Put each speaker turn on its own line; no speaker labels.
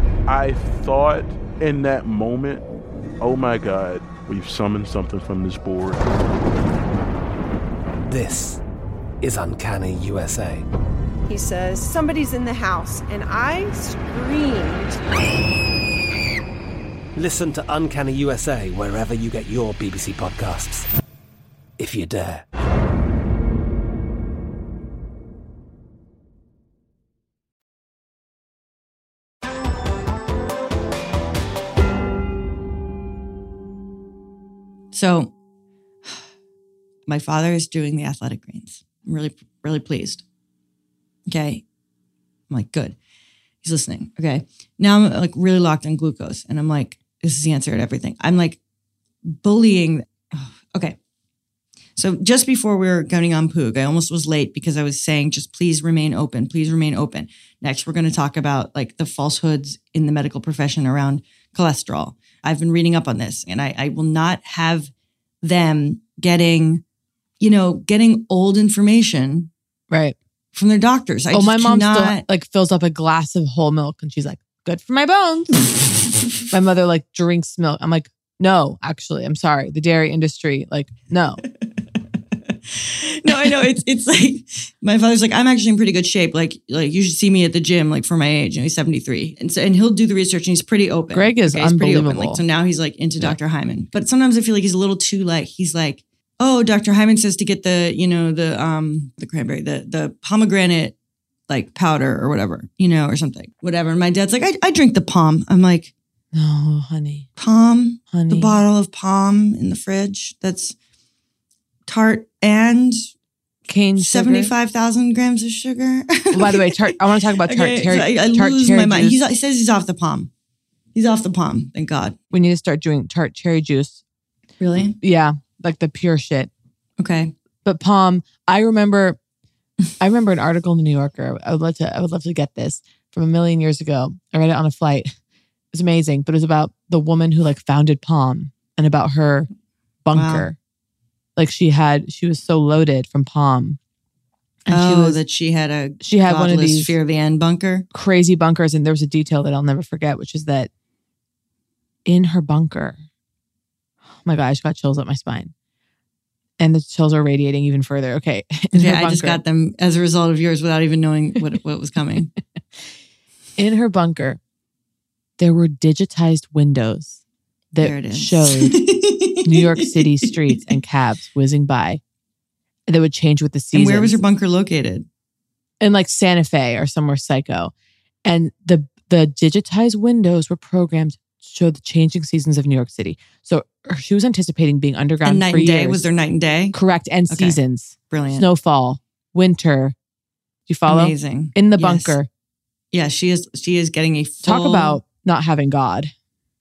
I thought in that moment, oh my God, we've summoned something from this board.
This is Uncanny USA.
He says, Somebody's in the house. And I screamed.
Listen to Uncanny USA wherever you get your BBC podcasts, if you dare.
So, my father is doing the athletic greens. I'm really, really pleased. Okay. I'm like, good. He's listening. Okay. Now I'm like really locked on glucose. And I'm like, this is the answer to everything. I'm like bullying. Oh, okay. So just before we were going on Poog, I almost was late because I was saying, just please remain open. Please remain open. Next, we're going to talk about like the falsehoods in the medical profession around cholesterol. I've been reading up on this and I, I will not have them getting, you know, getting old information.
Right
from their doctors. I
oh, my mom
cannot...
still like fills up a glass of whole milk and she's like, "Good for my bones." my mother like drinks milk. I'm like, "No, actually, I'm sorry. The dairy industry, like, no."
no, I know it's it's like my father's like, "I'm actually in pretty good shape. Like, like you should see me at the gym. Like for my age, and he's 73, and so and he'll do the research and he's pretty open.
Greg is okay, unbelievable.
Like, so now he's like into yeah. Dr. Hyman, but sometimes I feel like he's a little too like he's like oh, Dr. Hyman says to get the, you know, the um the cranberry, the the pomegranate like powder or whatever, you know, or something. Whatever. And my dad's like, I, I drink the palm. I'm like,
No, honey.
Palm,
honey.
The bottle of palm in the fridge that's tart and
cane Oh,
75,000 grams of sugar.
By the way, tart, I want to talk about tart okay,
terry. So I, I
tart
lose my mind. he says he's off the palm. He's off the palm, thank God.
We need to start doing tart cherry juice.
Really?
Yeah like the pure shit.
Okay.
But palm, I remember I remember an article in the New Yorker. I would love to I would love to get this from a million years ago. I read it on a flight. It was amazing, but it was about the woman who like founded Palm and about her bunker. Wow. Like she had she was so loaded from Palm And
oh, that she had a
she had one of
godless
these
fear of the end bunker,
crazy bunkers, and there was a detail that I'll never forget, which is that in her bunker, oh my god, I just got chills up my spine, and the chills are radiating even further. Okay, in
Yeah,
her
I just
bunker-
got them as a result of yours without even knowing what what was coming.
in her bunker. There were digitized windows
There it
that
is.
showed New York City streets and cabs whizzing by that would change with the season.
and where was your bunker located?
in like Santa Fe or somewhere psycho. And the the digitized windows were programmed to show the changing seasons of New York City. So er, she was anticipating being underground
and night
for
and day
years.
was there night and day?
correct and
Okay.
seasons.
Brilliant.
Snowfall, winter. Do you follow?
Amazing.
In the
Yes.
bunker.
Yeah, she is. She is getting a full,
Talk about not having God.